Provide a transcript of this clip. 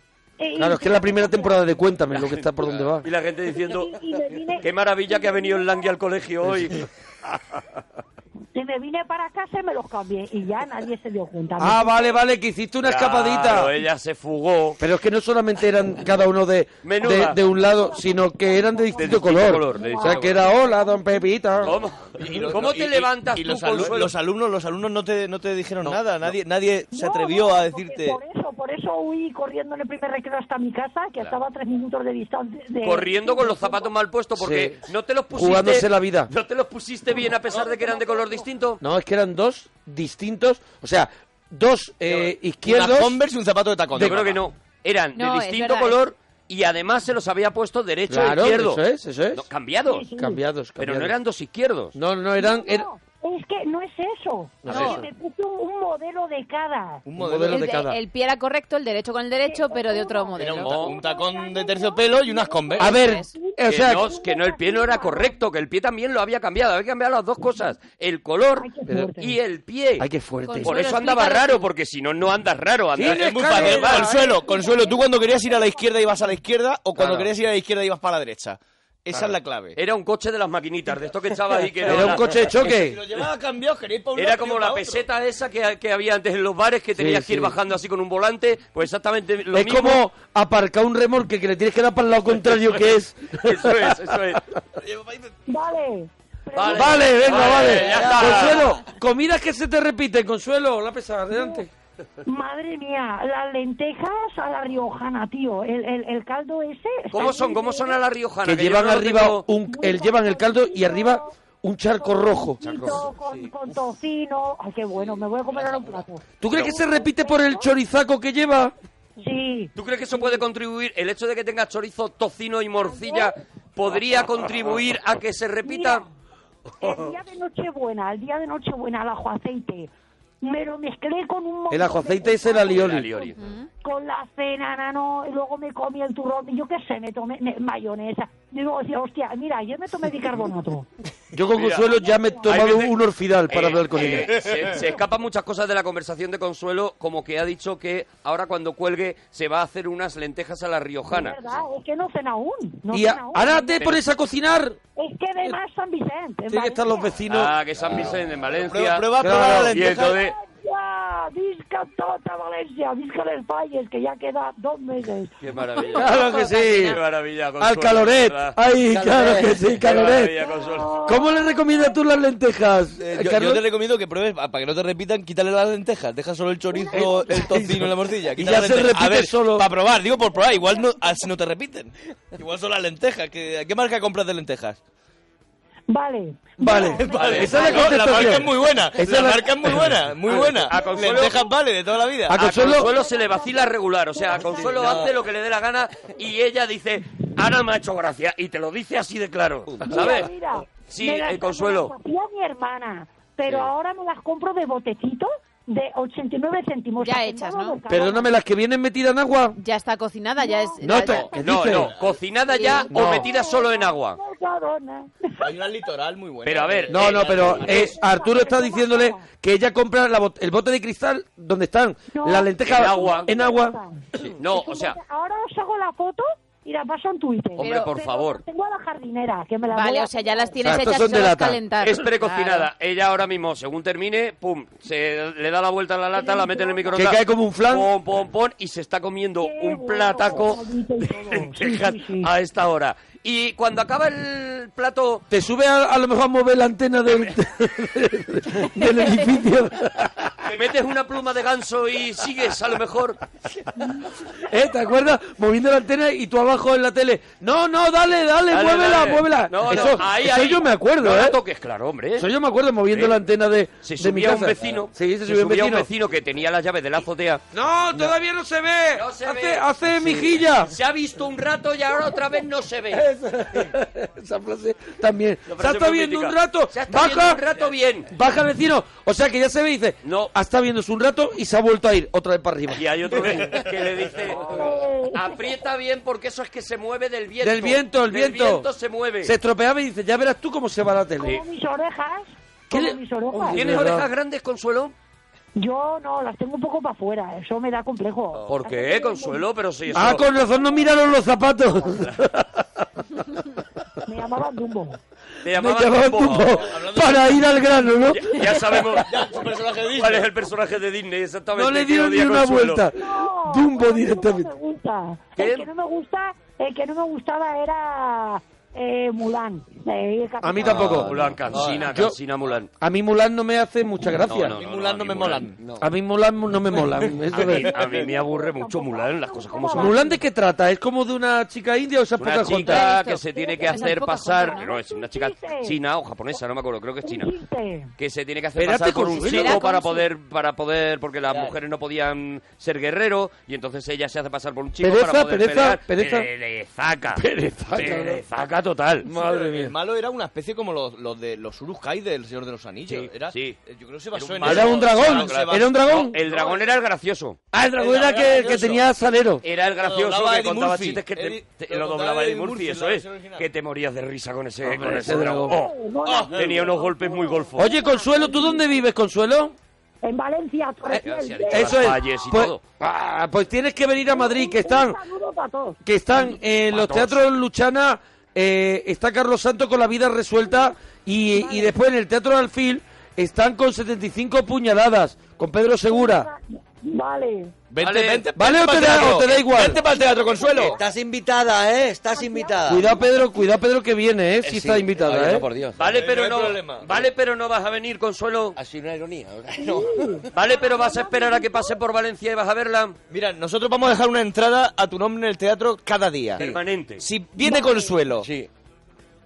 Eh, y- Claro, es que es la primera temporada de Cuéntame, lo que está por donde va. Y la gente diciendo, Y- y me vine- qué maravilla que ha venido el Langui al colegio hoy. Y me vine para casa y me los cambié y ya nadie se dio cuenta. Ah, vale, vale, que hiciste una Claro, escapadita. ella se fugó. Pero es que no solamente eran cada uno de, de, Menuda. de un lado, sino que eran de distinto, distinto color. color, O de distinto sea, que era hola, don Pepita. ¿Cómo, Y los- ¿Cómo y- te y- levantas y tú, los, alu- Consuelo? los alumnos, los alumnos no te, no te dijeron nada, nadie, nadie se No, atrevió no, a porque decirte. Por eso, por eso huí corriendo en el primer recreo hasta mi casa, que estaba a tres minutos de distancia. de- Corriendo con los zapatos mal puestos porque Sí. no te los pusiste... Jugándose la vida. No te los pusiste bien a pesar de que eran de color distinto. No, es que eran dos distintos, o sea, dos eh, izquierdos. Una Converse y un zapato de tacón. Yo de creo que papá. no. Eran No, de es distinto verdad, color y además se los había puesto derecho Claro, e izquierdo. eso es, eso es. No, cambiados. Sí, sí. Cambiados, cambiados. Pero no eran dos izquierdos. No, no eran. era- No, es que no es eso. No es Que eso. Me puse un, un modelo de cada. Un Un modelo. modelo El, de cada. el pie era correcto, el derecho con el derecho, pero de otro modelo. Era un, ta- un tacón de terciopelo y unas Converse. A ver, Eso eh, o que, sea, no, que no, el pie no era correcto, que el pie también lo había cambiado. Había cambiado las dos cosas, el color Ay, qué fuerte. y el pie. ay, qué fuerte. Por Consuelo, eso andaba explícalo raro, tú. porque si no, no andas raro. Andas, Tienes es muy cara de fácil. raro. ¿eh? Consuelo, Consuelo, tú cuando querías ir a la izquierda ibas a la izquierda o cuando Claro. querías ir a la izquierda ibas para la derecha. Esa es la clave. Era un coche de las maquinitas, de esto que estaba ahí. Que Era un coche de Si lo choque. llevaba cambiado, quería ir para un Era lado, como quería ir la para otro. peseta esa que, que había antes en los bares, que tenías que ir sí. bajando así con un volante. Pues exactamente lo Es mismo. como aparcar un E remolque que le tienes que dar para el lado contrario que es. Eso es, eso es. Vale. Vale, venga, vale. ya está. Consuelo, comidas que se te repiten, Consuelo, la pesada, adelante. Madre mía, las lentejas a la riojana, tío. El, el, el caldo ese. está ¿Cómo son? ¿Cómo son a la riojana? que yo llevan no lo arriba tengo- un, el, llevan el caldo y arriba un charco rojo. frito, con, con tocino. Ay, qué bueno, me voy a comer ahora un plato. ¿Tú crees que se repite por el chorizaco que lleva? Sí, ¿Tú crees que eso puede contribuir, el hecho de que tengas chorizo, tocino y morcilla, podría contribuir a que se repita? el día de Nochebuena, el día de Nochebuena, el ajo aceite. Me lo mezclé con un montón El ajo de aceite es el cosas. alioli. alioli. con la cena, nano, y luego me comí el turrón, y yo qué sé, me tomé me- mayonesa. Digo, decía, hostia, mira, yo me tomé bicarbonato. Yo con Mira. Consuelo ya me he tomado veces- un orfidal para Eh, hablar con eh, ella. se, se escapan muchas cosas de la conversación de Consuelo, como que ha dicho que ahora cuando cuelgue se va a hacer unas lentejas a la riojana. Es verdad, es que no cena aún. No Y cena a- aún. ahora te pones a Eh, cocinar. Es que además San Vicente. en Tienen que estar los Valencia. vecinos. Ah, que San Vicente en Valencia. Prueba, prueba toda la Claro, y lenteja. entonces, Valencia, Visca tota Valencia, Visca les Valles, que ya queda dos meses. qué maravilla. Claro que sí. Qué maravilla, Consuelo, Al caloret. ¿verdad? Ay, Caloret. claro que sí, Qué caloret. maravilla, Consuelo. ¿Cómo le recomiendas tú las lentejas? Eh, eh, yo, yo Carlos? te recomiendo que pruebes, pa- para que no te repitan, quítale las lentejas. Deja solo el chorizo, el tocino y la morcilla. quita ya las se lentejas. A repite ver, solo. Para probar, digo por probar. Igual no, así no te repiten. Igual son las lentejas. ¿Qué, qué marca compras de lentejas? Vale. Vale, Mira, vale. Esa es la No, contestación. marca es muy buena. Esa la, es la- marca es muy buena, muy buena. a Consuelo- lentejas vale de toda la vida. A A Consuelo... Consuelo- se le vacila regular, o sea, a Consuelo hace lo que le dé la gana y ella dice, ahora me ha hecho gracia, y te lo dice así de claro, ¿sabes? Mira, Sí, me las- eh, Consuelo. me las hacía mi hermana, pero ahora me las compro de botecito de 89 céntimos. Ya Hacen hechas, todo ¿no? de cada Perdóname, las que vienen metidas en agua. Ya está cocinada, ya es... No, la- te- ¿qué No, dices? no, cocinada ya o No. metida solo en agua. Mercadona. Hay una litoral muy buena. Pero a ver, No, no, pero eh, Arturo está Eso diciéndole pasa. que ella compra la bot- el bote de cristal donde están No. las lentejas En agua. En agua. Sí, no, Es un o sea, bote- Ahora os hago la foto y la paso en Twitter. hombre, por pero- favor, Tengo a la jardinera que me la voy Vale, a- o sea, ya las tienes Ah, estos hechas son y de solo es lata. calentar. es precocinada. Ella ahora mismo, según termine, pum, se le da la vuelta a la lata, la mete en el Que microondas, cae como un flan. pum, pum, pum, y se está comiendo Qué un bueno, plataco bonito y todo. de lentejas Sí, sí, sí. a esta hora. Y cuando acaba el plato, Te sube a, a lo mejor a mover la antena del, del edificio. te metes una pluma de ganso y sigues a lo mejor. ¿Eh? ¿Te acuerdas? Moviendo la antena y tú abajo en la tele. No, no, dale, dale, Dale, muévela, dale. muévela. No, no, eso ahí, eso ahí. yo me acuerdo, No la ¿eh? toques, claro, hombre. Eso yo me acuerdo moviendo Sí. la antena de, Se de mi subía un casa. vecino. Sí, se se subió un subía vecino. un vecino que tenía la llave de la azotea. No, todavía no se ve. No se hace ve. hace mejilla. Se ha visto un rato y ahora otra vez no se ve. Esa frase también. La Se ha frase estado muy viendo un mítica. rato. Se ha estado viendo Baja. un rato bien. Baja vecino. O sea que ya se ve y dice. No. Ha estado viéndose un rato y se ha vuelto a ir otra vez para arriba. Y hay otro que le dice, aprieta bien porque eso es que se mueve del viento. Del viento, el Del viento. se mueve. Se estropeaba y dice, ya verás tú cómo se va la tele. Como mis orejas. ¿Qué Como le- mis orejas. Oye. ¿Tienes verdad. orejas grandes, Consuelo? Yo no, las tengo un poco para afuera. Eso me da Oh. complejo. ¿Por qué, Consuelo? Pero sí, eso... Ah, con razón no miraron los zapatos. Me llamaban Dumbo. Te Me llamaban llamaban Dumbo. Dumbo para ir al grano, ¿no? Ya sabemos tu personaje de Disney. cuál es el personaje de Disney exactamente. No le que dieron ni odia a una Consuelo. vuelta. No, Dumbo no, No directamente. me gusta. ¿Qué? El que no me gusta, el que no me gustaba era eh, Mulan. Eh, el A mí Capitán- tampoco. Mulan, Cansina, Yo- Cansina, Mulan. A mí Mulan no me hace mucha gracia. Y Mulan no, a mí me Mulan. molan. A mí Mulan no me mola. Eso A mí, es. a mí me aburre mucho Mulan, las cosas como son. ¿Mulan de qué trata? ¿Es como de una chica india o esa Una poca chica junta? que se tiene que Esa es hacer poca pasar... junta, ¿no? No, es una chica china o japonesa, no me acuerdo, creo que es Un china. chiste. que se tiene que hacer Espérate, pasar por un Consuelo. chico Espera, para Consuelo. poder para poder porque las Ya. mujeres no podían ser guerrero y entonces ella se hace pasar por un chico Pereza, para poder pereza, pelear. Eh, pereza. perezaca Perezaca, Perezaca total Madre mía. El malo era una especie como los, los de los Uruk-hai del Señor de los Anillos. Sí, era, eh, sí. Yo creo que se basó Era un en malo. eso. Era un dragón. Se basó- Era un No, dragón. el dragón era el gracioso Ah, el dragón era que, que tenía salero. era el Lo gracioso doblaba que Eddie contaba Murphy. chistes que te- Eddie- te- lo lo doblaba doblaba Eddie Eddie Murphy Murphy en eso la es versión original. que te morías de risa con ese Hombre, con ese ese dragón dragón. Oh, Mulan, tenía unos golpes muy golfos Oye, Consuelo, ¿tú dónde vives, Consuelo? En Valencia, Torre Eh, se ha Fiel. dicho. Eso las es. calles y pues, todo. ah, pues tienes que venir a Madrid, que están, Un saludo para todos. que están en los Patos. teatros Luchana. eh, está Carlos Santo con la vida resuelta y, y después en el Teatro Alfil están con 75 puñaladas con Pedro Segura. Vale. Vente, Vale. vente, Vale, vente o te pa'l da- teatro. o te da igual. Vente para el teatro, Consuelo. Estás invitada, ¿eh? Estás Ah. invitada. Cuidado, Pedro, cuidado, Pedro, que viene, ¿eh? Si Sí, está invitada, oye, ¿eh? no, por Dios. No Vale, hay- pero no hay no, problema. vale, pero no vas a venir, Consuelo. Ha sido una ironía. No. Vale, pero vas a esperar a que pase por Valencia y vas a verla Mira, nosotros vamos a dejar una entrada a tu nombre en el teatro cada día. permanente. Si viene Consuelo, Sí.